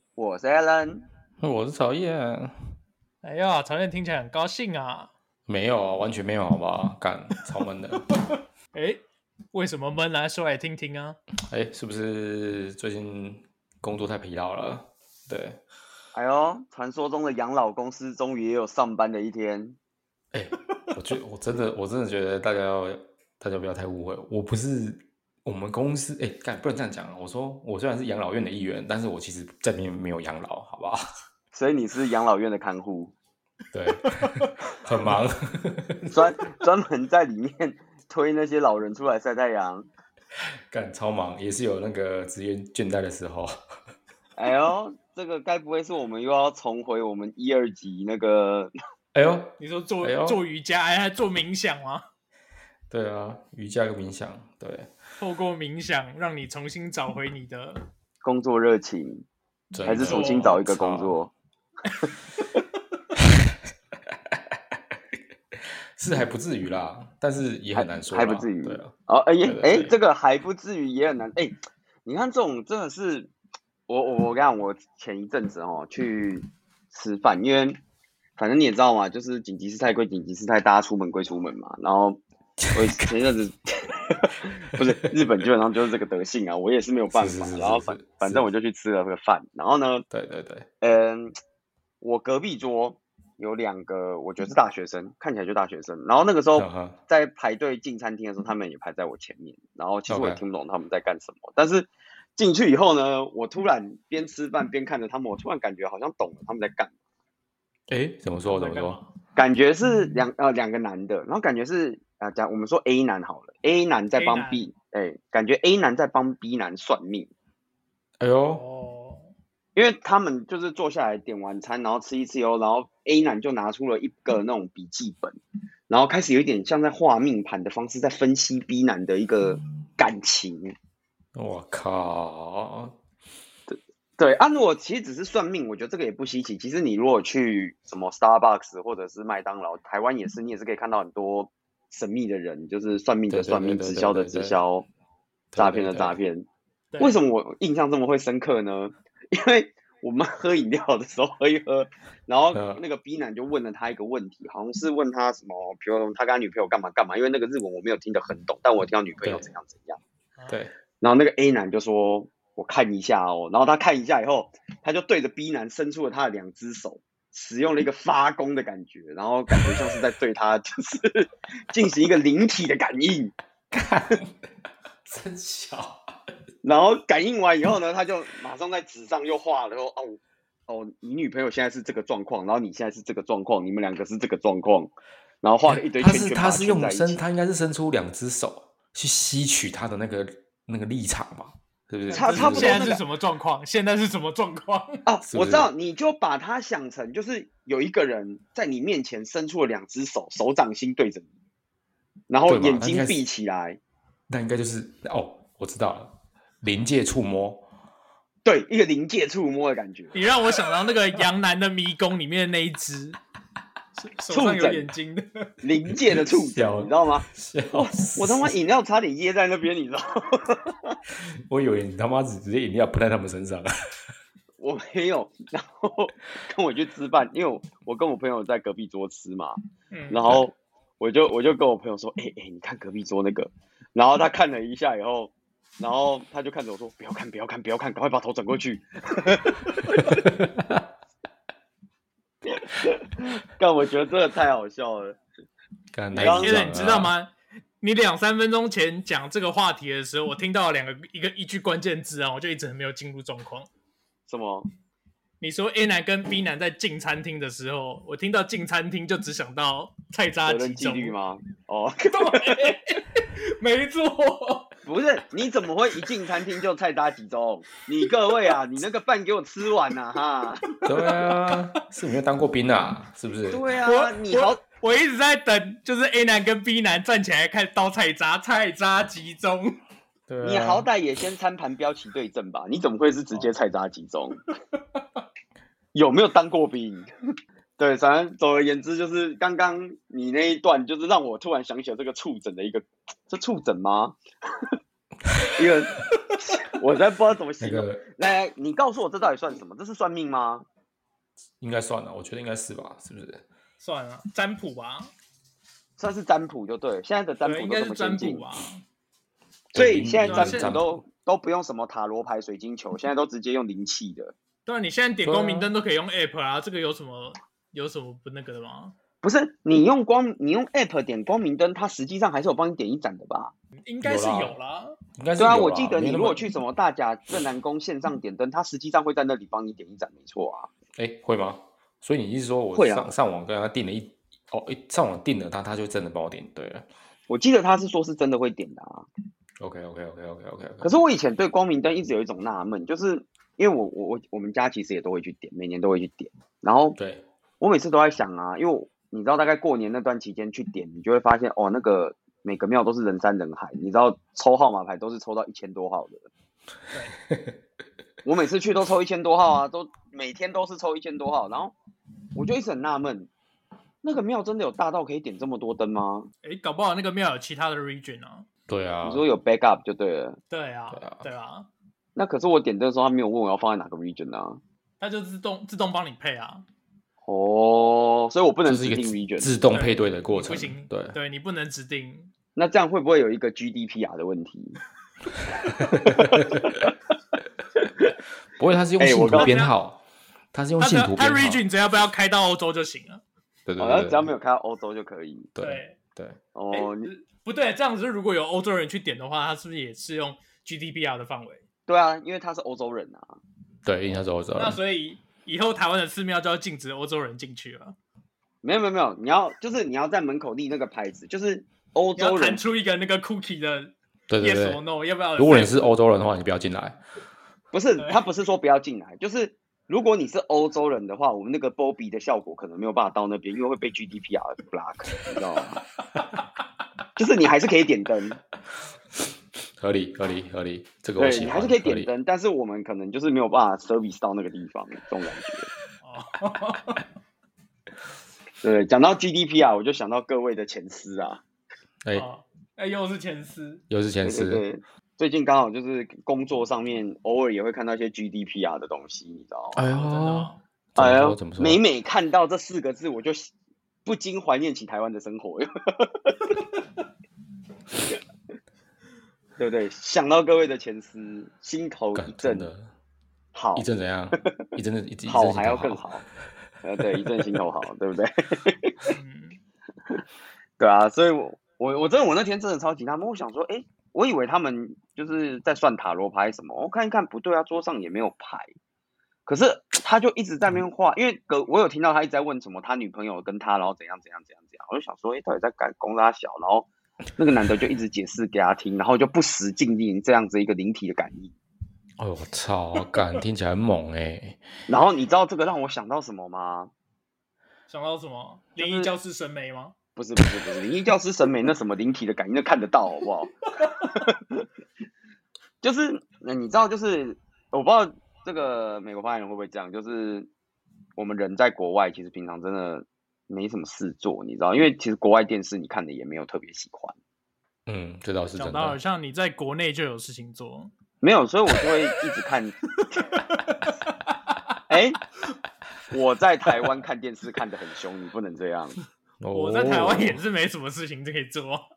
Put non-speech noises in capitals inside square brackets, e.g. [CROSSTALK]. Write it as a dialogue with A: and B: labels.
A: 我是 Alan，
B: 我是曹燕，
C: 哎呀，曹燕听起来很高兴啊！
B: 没有啊，完全没有，好不好？干，超闷的。
C: 哎，为什么闷啊？说来听听啊！
B: 哎，是不是最近工作太疲劳了？对，
A: 哎呦，传说中的养老公司终于也有上班的一天。
B: 哎，我觉我真的我真的觉得大家要大家不要太误会，我不是我们公司哎干，不能这样讲啊。我说我虽然是养老院的一员，但是我其实这边没有养老，好不好？
A: 所以你是养老院的看护， [LAUGHS]
B: 对， [LAUGHS] 很忙。
A: 专专门在里面推那些老人出来晒太阳。
B: 干超忙，也是有那个职业倦怠的时候。
A: 哎呦，这个该不会是我们又要重回我们一二级那个？
B: 哎呦，
C: 你说做、
B: 哎呦
C: 做瑜伽，哎，还做冥想吗？
B: 对啊，瑜伽跟冥想，对，
C: 透过冥想，让你重新找回你的
A: 工作热情，
B: 真
A: 还是
B: 的
A: 重新找一个工。作？
B: 是还不至于啦，但是也很难说啦，
A: 还还不至于
B: 对啊，
A: 哦，哎
B: 对
A: 也
B: 对
A: 哎，
B: 对
A: 这个还不至于也很难。哎，你看这种真的是，我我我跟你讲，我前一阵子哦去吃饭，因为反正你也知道嘛，就是紧急事态归紧急事态，大家出门归出门嘛。然后
B: [LAUGHS]
A: 我前一阵子不是日本基本上就是这个德性啊，我也是没有办
B: 是
A: 法。
B: 是是
A: 然后
B: 是
A: 反
B: 是
A: 反正我就去吃了个饭，然后呢，
B: 对对对，
A: 嗯，我隔壁桌有两个，我觉得是大学生，看起来就大学生。然后那个时候
B: 嗯哼
A: 在排队进餐厅的时
C: 嗯
A: 候，他们也排在我前面，然后其实我也
B: OK
A: 听不懂他们在干什么。但是进去以后呢，我突然边吃饭边看着他们，我突然感觉好像懂了他们在干嘛，
B: 哎，怎么说怎
C: 在
B: 么
C: 干嘛
B: 说？？
A: 感觉是
C: 嗯
A: 两呃两个男的，然后感觉是啊、呃、讲我们说 A 男好了，A 男在
C: A
A: 帮
C: 男
A: B，哎，感觉 A 男在帮 B 男算命。
B: 哎呦，
C: 哦，
A: 因为他们就是坐下来点完餐，然后吃一吃以哦后，然后 A 男就拿出了一个那种笔记本，然后开始有一点像在画命盘的方式，在分析 B 男的一个感情。
B: 我靠，
A: 对，按、啊、我其实只是算命，我觉得这个也不稀奇。其实你如果去什么 Starbucks 或者是麦当劳，台湾也是，你也是可以看到很多神秘的人，就是算命的
B: 对对
A: 算命，
B: 对对
A: 直
B: 对
A: 销的
B: 对
A: 直
B: 对
A: 销，
B: 对
A: 诈
B: 对
A: 骗的
B: 对
A: 诈骗。
C: 对
A: 为什么我印象这么会深刻呢？因为我们喝饮料的时候喝一喝，然后
B: 嗯
A: 那个 B 男就问了他一个问题，好像是问他什么，比如他跟他女朋友干嘛干嘛，因为那个日文我没有听得很懂，但我听到女朋友
B: 对
A: 怎样怎样。
B: 对，
A: 然后那个 A 男就说：“我看一下哦。”然后他看一下以后，他就对着 B 男伸出了他的两只手，使用了一个发功的感觉，然后感觉像是在对他就是 [LAUGHS] 进行一个灵体的感应。
B: 真小，
A: 然后感应完以后呢，他就马上在纸上又画了说：“哦哦，你女朋友现在是这个状况，然后你现在是这个状况，你们两个是这个状况。”然后画了一堆
B: 他
A: 圈
B: 是
A: 圈，
B: 他
A: 把
B: 是
A: 圈
B: 用
A: 在一
B: 伸，
A: 起
B: 他应该是伸出两只手去吸取他的那个那个立场嘛，是不是？
A: 差
B: 是
A: 差不多
B: 是
C: 现在
A: 那
C: 是
A: 个
C: 什么状况？现在是什么状况？ [LAUGHS]
A: 啊，
B: 是
A: 我
B: 不
A: 知
B: 是
A: 道，你就把它想成就是有一个人在你面前伸出了两只手，手掌心对着你，然后
B: 对嘛
A: 眼
B: 那应
A: 睛
B: 该是
A: 闭起来，
B: 那应该就是哦，我知道了，临界触摸，
A: 对，一个临界触摸的
B: [LAUGHS]
A: 感觉。
C: 你让我想到那个杨楠的迷宫里面的那一只，手手上
A: 触
C: 有
A: 诊
C: 眼睛的，
A: 临界的触角，
B: 小
A: 你知道
B: [LAUGHS]
A: 吗？
B: 笑
A: 我
B: 死
A: 他妈饮料差点噎在那边，你知道吗？
B: 我以为你他妈直接饮料喷在他们身上，
A: 我没有。然后跟我去吃饭，因为我我跟我朋友在隔壁桌吃嘛，
C: 嗯，
A: 然后我就我就跟我朋友说，哎、哎、你看隔壁桌那个，然后他看了一下以后，然后他就看着我说，不要看，不要看，不要看，赶快把头转过去。但我觉得真的太好笑了，
B: 干
A: 你
B: 太
A: 刚
B: 智
C: 因
A: 刚
C: 为
B: 障
C: 你
B: 了
C: 知
B: 啊
C: 道？吗？你两三分钟前讲这个话题的时候，我听到两个一个一句关键字啊，我就一直很没有进入状况。
A: 什么？
C: 你说 A 男跟 B 男在进餐厅的时候，我听到进餐厅就只想到菜渣
A: 责
C: 集
A: 任几
C: 中
A: 率？吗？哦，
C: [LAUGHS]
A: [LAUGHS]
C: 对，没错。
A: 不是，你怎么会一进餐厅就菜渣集中？你各位啊，你那个饭给我吃完呐、啊、哈！
B: 对啊，是没有当过兵啊，是不
A: [LAUGHS]
B: 是？
A: 对
C: 我
A: 啊，你好，
C: 我一直在等，就是 A 男跟 B 男站起来看刀菜渣，菜渣集中。
B: 对啊
A: [LAUGHS] 你好歹也先餐盘标旗对正吧？你怎么会是直接菜渣集
C: [LAUGHS]
A: 中？有没有当过兵？ [LAUGHS] 对，反正总而言之，就是刚刚你那一段，就是让我突然想起了这个触诊的一个，这触诊吗？ [LAUGHS] 一个我真不知道怎么
B: 那
A: 形容。
B: 个
A: 来来，你告诉我这到底算什么？这是算命吗？
B: 应该算了，我觉得应该是吧，是不是？
C: 算了，占卜吧，
A: 算是占卜就对了，现在的占
C: 对，
A: 卜
C: 呃应
A: 都
C: 该
A: 这
C: 是
A: 么
C: 占
A: 先
C: 卜
A: 进，
C: 吧。
A: 所
B: 对
A: 以
B: 灵
A: 现在
C: 对啊现在
A: 占卜都都不用什么塔罗牌、水晶球，现在都直接用灵气的。
C: 对啊，你现在点
B: 对
C: 光
B: 啊
C: 明灯都可以用 app 啊，这个有什么有什么不那个的吗？
A: 不是你用光，你用 App 点光明灯，它实际上还是有帮你点一盏的吧？
C: 应该是
B: 有啦
C: 有啦。
B: 应该是
A: 对啊，
B: 有
A: 我
B: 啦
A: 记得
B: 没
A: 你
B: 那
A: 如
B: 么
A: 果去什么大甲镇南宫线上点灯，它实际上会在那里帮你点一盏，没错啊。
B: 哎、会吗？所以你是说我
A: 会啊
B: 上、上网跟他订了一哦，一上网订了他，他就真的帮我订对了。
A: 我记得他是说是真的会点的啊。
B: OK OK OK OK OK OK。
A: 可是我以前对光明灯一直有一种纳闷，就是因为我我我我们家其实也都会去点，每年都会去点。然后
B: 对，
A: 我每次都在想啊，因为我你知道大概过年那段期间去点，你就会发现哦，那个每个庙都是人山人海，你知道抽号码牌都是抽到一千多号的。我每次去都抽一千多号啊，都每天都是抽一千多号，然后我就一直很纳闷，那个庙真的有大到可以点这么多灯吗？
C: 诶，搞不好那个庙有其他的 region 啊。
B: 对啊，
A: 你说有 backup 就对了。
C: 对啊
B: 对啊，
C: 对啊，
A: 那可是我点灯的时候，他没有问我要放在哪个 region 啊。
C: 它就自动自动帮你配啊，
A: 哦，所以我不能
B: 这
A: 指
B: 是一
A: 定
B: 个
A: region。
B: 自自动配对的过
C: 你不
B: 程
C: 行，，
B: 对，
C: 对你不能指定。
A: 那这样会不会有一个 GDPR 的问题？
B: 不过他是用
A: 哎
B: 信
A: 我
B: 徒
A: 刚
B: 编号，他是用
C: 它只
B: 信
C: 要
B: 徒
C: 它
B: 编号，
C: region 只要不要开到欧洲就行了。
B: 对对
A: 好像
B: 对，
A: 哦只要没有开到欧洲就可以。
B: 对
C: 对，
B: 对，
A: 哦，你
C: 诶不对，这样子如果有欧洲人去点的话，它是不是也是用 GDPR 的范围？
A: 对啊，因为他是欧洲人啊。
B: 对，印象中我知道
C: 那
B: 了，
C: 所以以后台湾的寺庙就要禁止欧洲人进去啊了，
A: 没有没有没有，你要就是你要在门口立那个牌子，就是欧
C: 要
A: 洲
C: 弹
A: 人。
C: 出一个那个 cookie 的
B: 对对
C: yes or
B: 对。
C: no，要不要？
B: 如果你是欧洲人的话，你不要进来。
A: 不是
C: 对，
A: 他不是说不要进来，就是如果你是欧洲人的话，我们那个 Bobby 的效果可能没有办法到那边，因为会被 GDPR block，你知道吗？就是你还是可以点
B: [LAUGHS]
A: 灯，
B: 合理合理合理，这个我
A: 对
B: 喜
A: 你
B: 欢。
A: 还是可以
B: 合
A: 点
B: 理
A: 灯，但是我们可能就是没有办法 service 到那个地方，这种感觉。
C: [LAUGHS] 哦
A: 对，讲到 GDPR，我就想到各位的前司啊，
B: 哎、
C: 哦，哎，又是前司，
B: 又是前
A: 对对
B: 四，
A: 对，最近刚好就是工作上面偶尔也会看到一些 GDPR 的东西，你知道吗？
B: 哎呦，
C: 哦真的哦
B: 怎么
A: 哎
B: 说
A: 呦
B: 怎么，说？
A: 每每看到这四个字，我就不禁怀念起台湾的生活， [LAUGHS] 对不对？想到各位的前司，心头
B: 干
A: 一
B: 真
A: 震，
B: 的，
A: 好
B: 一，阵怎样？
A: [LAUGHS]
B: 一阵的一阵
A: 好
B: 一阵
A: 还要
B: 更
A: 更好，呃，对，一阵心头好，对不对？
C: 嗯，
A: 对啊，所以我我我真的我那天真的超级纳闷，我想说，哎，我以为他们就是在算塔罗牌什么，我看一看不对啊，桌上也没有牌，可是他就一直在那边画，因为隔我有听到他一直在问什么他女朋友跟他，然后怎样怎样怎样怎样，我就想说，哎，到底在干公拉小，然后那个男的就一直解释给他听，然后就不时进行这样子一个灵体的感应，
B: 哎呦我操，干听起来很猛哎、
A: 然后你知道这个让我想到什么吗？
C: 想到什么？
A: 就是
C: 灵异教室审美吗？
A: 不是不是不是，灵异教师审美那什么灵体的感应都看得到，好不好？ [LAUGHS] 就是那你知道，就是我不知道这个美国发言人会不会这样，就是我们人在国外，其实平常真的没什么事做，你知道，因为其实国外电视你看的也没有特别喜欢，
B: 嗯，这倒是
C: 讲
B: 真
C: 到好
B: 的。
C: 像你在国内就有事情做，
A: 没有，所以我就会一直看。 [LAUGHS] 哎、我在台湾看电视看得很凶，你不能这样。
C: 我在台湾 [LAUGHS] 也
B: 哦
C: 是没什么事情可以做。